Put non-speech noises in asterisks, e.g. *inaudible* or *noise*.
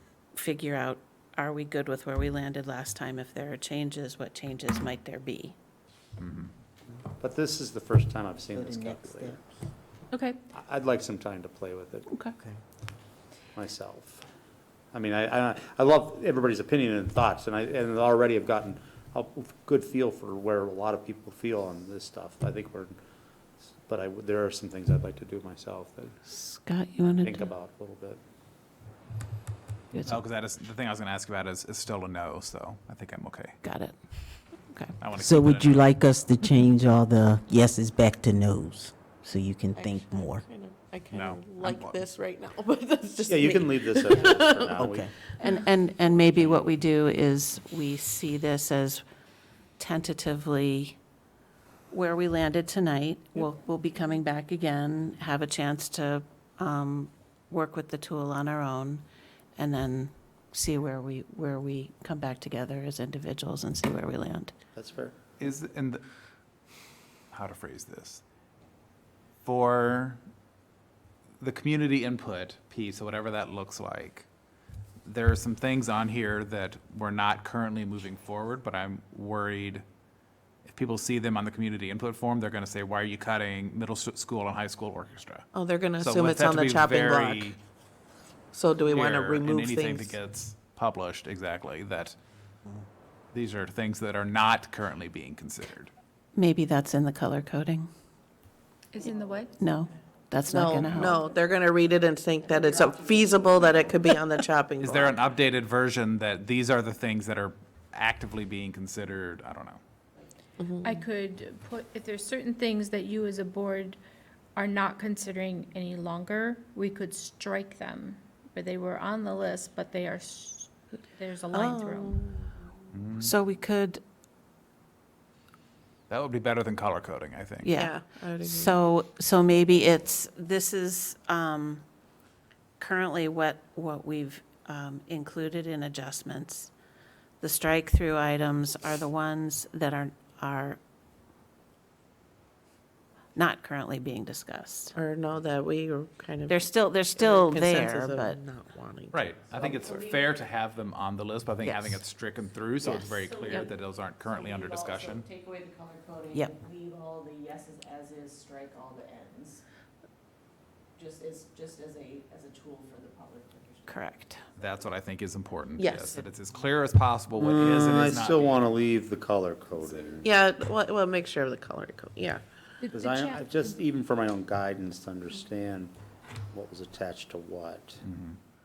figure out, are we good with where we landed last time? If there are changes, what changes might there be? But this is the first time I've Go seen to this next calculator. steps. Okay, I- I'd like some time to play with it okay. Okay. myself. I mean, I, I, I love everybody's opinion and thoughts and I, and already have gotten a good feel for where a lot of people feel on this stuff. I think we're, but I, would- there are some things I'd like to do myself that Scott, you want to? think about a little bit. No, because Oh, that is, the thing I was going to ask about is, is still a no, so I think I'm okay. Got it. Okay. I want to. So would you like us to change all the yeses back to nos, so you can think more? Kind of- I kind No, of I'm like blocked. this right now, but that's just Yeah, you me. can leave this as is for *laughs* now. We- Okay, And, and, and maybe what we do is we see this as tentatively where we landed tonight. We'll, we'll be coming back again, have a chance to um, work with the tool on our own, and then see where we, where we come back together as individuals and see where we land. That's fair. Is, in the, how to phrase this? For the community input piece, or whatever that looks like, there are some things on here that we're not currently moving forward, but I'm worried if people see them on the community input form, they're going to say, why are you cutting middle s- school and high school orchestra? Oh, they're going to So assume let's it's have on to the be chopping block. very So do we want to here in remove anything things? that gets published exactly that these are things that are not currently being considered Maybe that's in the color coding? Is in the what? No, that's not No, going to help. no, they're going to read it and think that it's uh, feasible that it could be *laughs* on the chopping is there an block. updated version that these are the things that are actively being considered i don't know I could put, if there's certain things that you as a board are not considering any longer, we could strike them. Where they were on the list, but they are, s- there's a line through Oh. 'em. So we could, that would be better than color coding i think yeah. I would agree. So, so maybe it's, this is um, currently what, what we've um, included in adjustments. The strike-through items are the ones that are, are not currently being discussed. Or no, that we are kind of. They're still, they're still there, consensus of but, Not wanting. to. right i think it's fair to have them on the list but i think Yes. having it stricken through so it's Yes. very So clear yep. that those aren't currently So under leave all- so discussion Take away the color coding. Yep. Leave all the yeses as is, strike all the ends. Just as, just as a, as a tool for the public. to correct. that's what i think is important Yes. that it's as clear as possible what is and Uh, Mm, I is not still want to leave the color coding. Yeah, well, well, make sure of the color, code. yeah. The- the Because I, I chap- just, even for my own guidance, to understand what was attached to what.